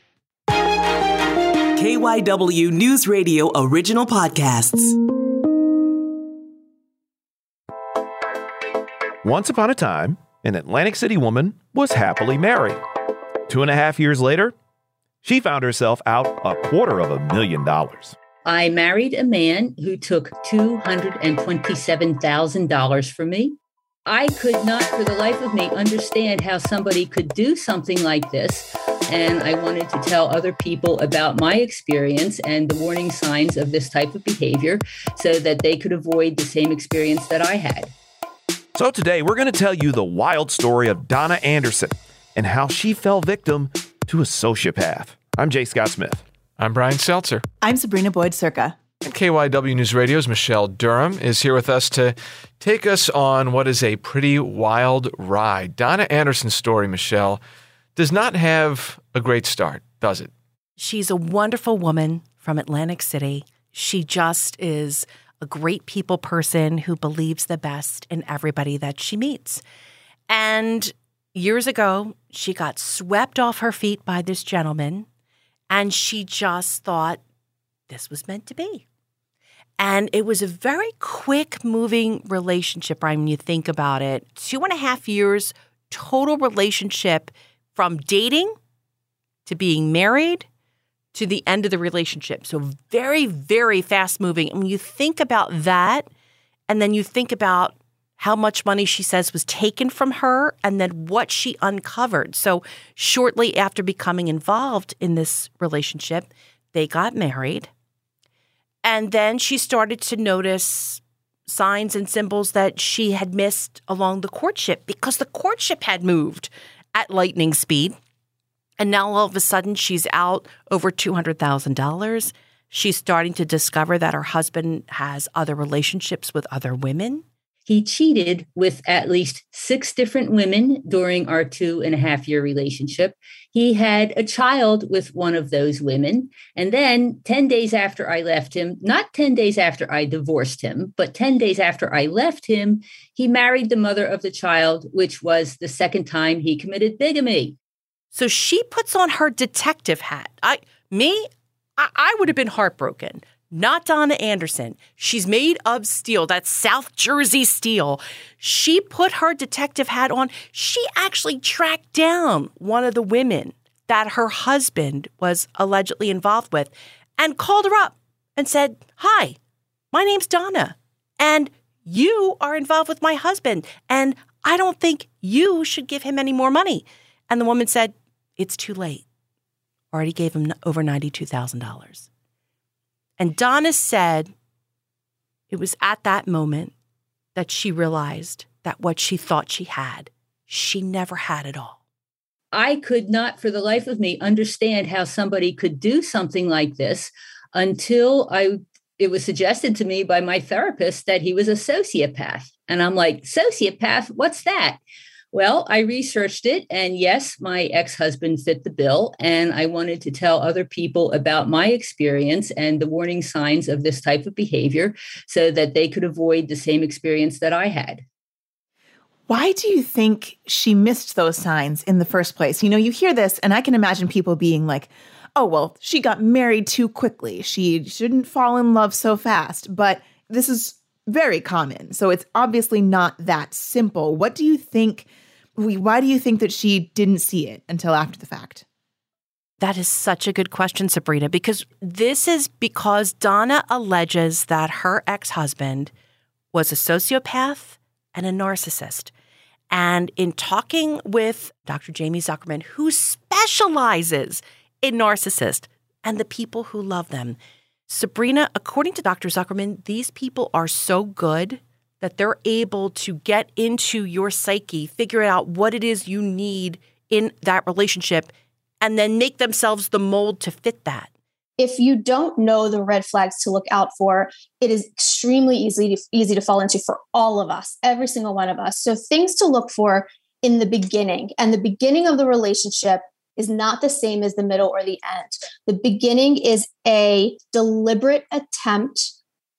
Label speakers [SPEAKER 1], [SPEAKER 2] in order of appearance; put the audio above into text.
[SPEAKER 1] KYW News Radio original podcasts.
[SPEAKER 2] Once upon a time, an Atlantic City woman was happily married. Two and a half years later, she found herself out a quarter of a million dollars.
[SPEAKER 3] I married a man who took $227,000 from me. I could not, for the life of me, understand how somebody could do something like this. And I wanted to tell other people about my experience and the warning signs of this type of behavior so that they could avoid the same experience that I had.
[SPEAKER 2] So today, we're going to tell you the wild story of Donna Anderson and how she fell victim to a sociopath. I'm Jay Scott Smith.
[SPEAKER 4] I'm Brian Seltzer.
[SPEAKER 5] I'm Sabrina Boyd Surka.
[SPEAKER 4] And KYW News Radio's Michelle Durham is here with us to take us on what is a pretty wild ride. Donna Anderson's story, Michelle, does not have a great start, does it?
[SPEAKER 5] She's a wonderful woman from Atlantic City. She just is a great people person who believes the best in everybody that she meets. And years ago, she got swept off her feet by this gentleman and she just thought this was meant to be. And it was a very quick moving relationship, Brian, when you think about it. Two and a half years total relationship from dating to being married to the end of the relationship. So very, very fast moving. And when you think about that, and then you think about how much money she says was taken from her and then what she uncovered. So, shortly after becoming involved in this relationship, they got married. And then she started to notice signs and symbols that she had missed along the courtship because the courtship had moved at lightning speed. And now all of a sudden she's out over $200,000. She's starting to discover that her husband has other relationships with other women.
[SPEAKER 3] He cheated with at least six different women during our two and a half year relationship. He had a child with one of those women. And then 10 days after I left him, not 10 days after I divorced him, but 10 days after I left him, he married the mother of the child, which was the second time he committed bigamy.
[SPEAKER 5] So she puts on her detective hat. I me, I, I would have been heartbroken not Donna Anderson. She's made of steel. That's South Jersey steel. She put her detective hat on. She actually tracked down one of the women that her husband was allegedly involved with and called her up and said, Hi, my name's Donna, and you are involved with my husband, and I don't think you should give him any more money. And the woman said, It's too late. Already gave him over $92,000. And Donna said it was at that moment that she realized that what she thought she had, she never had at all.
[SPEAKER 3] I could not, for the life of me, understand how somebody could do something like this until I it was suggested to me by my therapist that he was a sociopath. And I'm like, sociopath, what's that? Well, I researched it, and yes, my ex husband fit the bill. And I wanted to tell other people about my experience and the warning signs of this type of behavior so that they could avoid the same experience that I had.
[SPEAKER 6] Why do you think she missed those signs in the first place? You know, you hear this, and I can imagine people being like, oh, well, she got married too quickly. She shouldn't fall in love so fast. But this is very common. So it's obviously not that simple. What do you think? Why do you think that she didn't see it until after the fact?
[SPEAKER 5] That is such a good question, Sabrina, because this is because Donna alleges that her ex husband was a sociopath and a narcissist. And in talking with Dr. Jamie Zuckerman, who specializes in narcissists and the people who love them, Sabrina, according to Dr. Zuckerman, these people are so good that they're able to get into your psyche, figure out what it is you need in that relationship, and then make themselves the mold to fit that.
[SPEAKER 7] If you don't know the red flags to look out for, it is extremely easy to, easy to fall into for all of us, every single one of us. So things to look for in the beginning and the beginning of the relationship is not the same as the middle or the end. The beginning is a deliberate attempt